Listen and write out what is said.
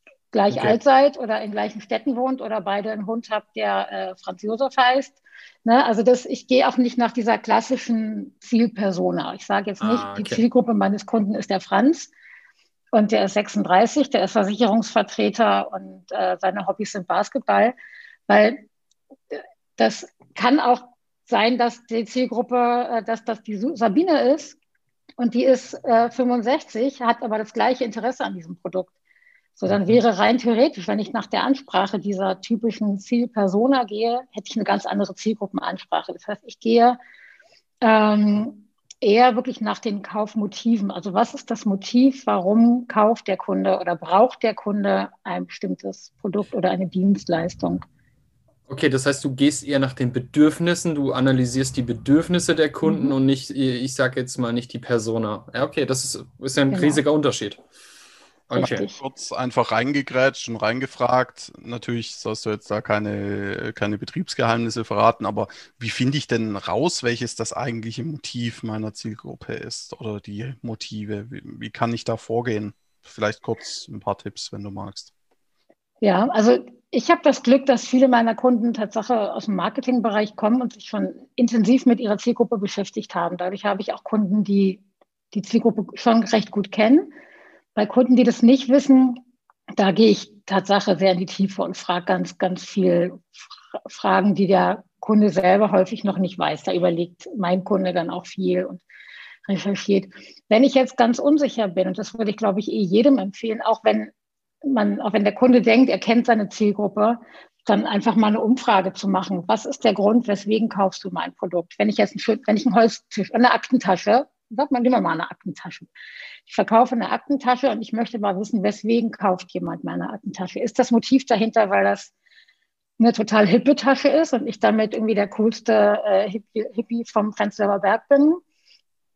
gleich okay. alt seid oder in gleichen Städten wohnt oder beide einen Hund habt, der äh, Franz Josef heißt. Ne? Also das, ich gehe auch nicht nach dieser klassischen Zielpersona. Ich sage jetzt nicht, ah, okay. die Zielgruppe meines Kunden ist der Franz und der ist 36, der ist Versicherungsvertreter und äh, seine Hobbys sind Basketball, weil äh, das kann auch sein, dass die Zielgruppe, äh, dass das die Sabine ist und die ist äh, 65, hat aber das gleiche Interesse an diesem Produkt. So, dann wäre rein theoretisch, wenn ich nach der Ansprache dieser typischen Zielpersona gehe, hätte ich eine ganz andere Zielgruppenansprache. Das heißt, ich gehe ähm, eher wirklich nach den Kaufmotiven. Also was ist das Motiv, warum kauft der Kunde oder braucht der Kunde ein bestimmtes Produkt oder eine Dienstleistung? Okay, das heißt, du gehst eher nach den Bedürfnissen, du analysierst die Bedürfnisse der Kunden mhm. und nicht, ich sage jetzt mal nicht die Persona. Ja, okay, das ist, ist ja ein genau. riesiger Unterschied. Okay. Kurz einfach reingegrätscht und reingefragt. Natürlich sollst du jetzt da keine, keine Betriebsgeheimnisse verraten, aber wie finde ich denn raus, welches das eigentliche Motiv meiner Zielgruppe ist oder die Motive? Wie, wie kann ich da vorgehen? Vielleicht kurz ein paar Tipps, wenn du magst. Ja, also ich habe das Glück, dass viele meiner Kunden tatsächlich aus dem Marketingbereich kommen und sich schon intensiv mit ihrer Zielgruppe beschäftigt haben. Dadurch habe ich auch Kunden, die die Zielgruppe schon recht gut kennen bei Kunden, die das nicht wissen, da gehe ich Tatsache sehr in die Tiefe und frage ganz, ganz viel Fragen, die der Kunde selber häufig noch nicht weiß. Da überlegt mein Kunde dann auch viel und recherchiert. Wenn ich jetzt ganz unsicher bin, und das würde ich, glaube ich, eh jedem empfehlen, auch wenn man, auch wenn der Kunde denkt, er kennt seine Zielgruppe, dann einfach mal eine Umfrage zu machen. Was ist der Grund, weswegen kaufst du mein Produkt? Wenn ich jetzt ein, wenn ich einen Holztisch, eine Aktentasche sagt man immer mal eine Aktentasche. Ich verkaufe eine Aktentasche und ich möchte mal wissen, weswegen kauft jemand meine Aktentasche? Ist das Motiv dahinter, weil das eine total hippe Tasche ist und ich damit irgendwie der coolste äh, Hippie vom Prenzlauer Berg bin?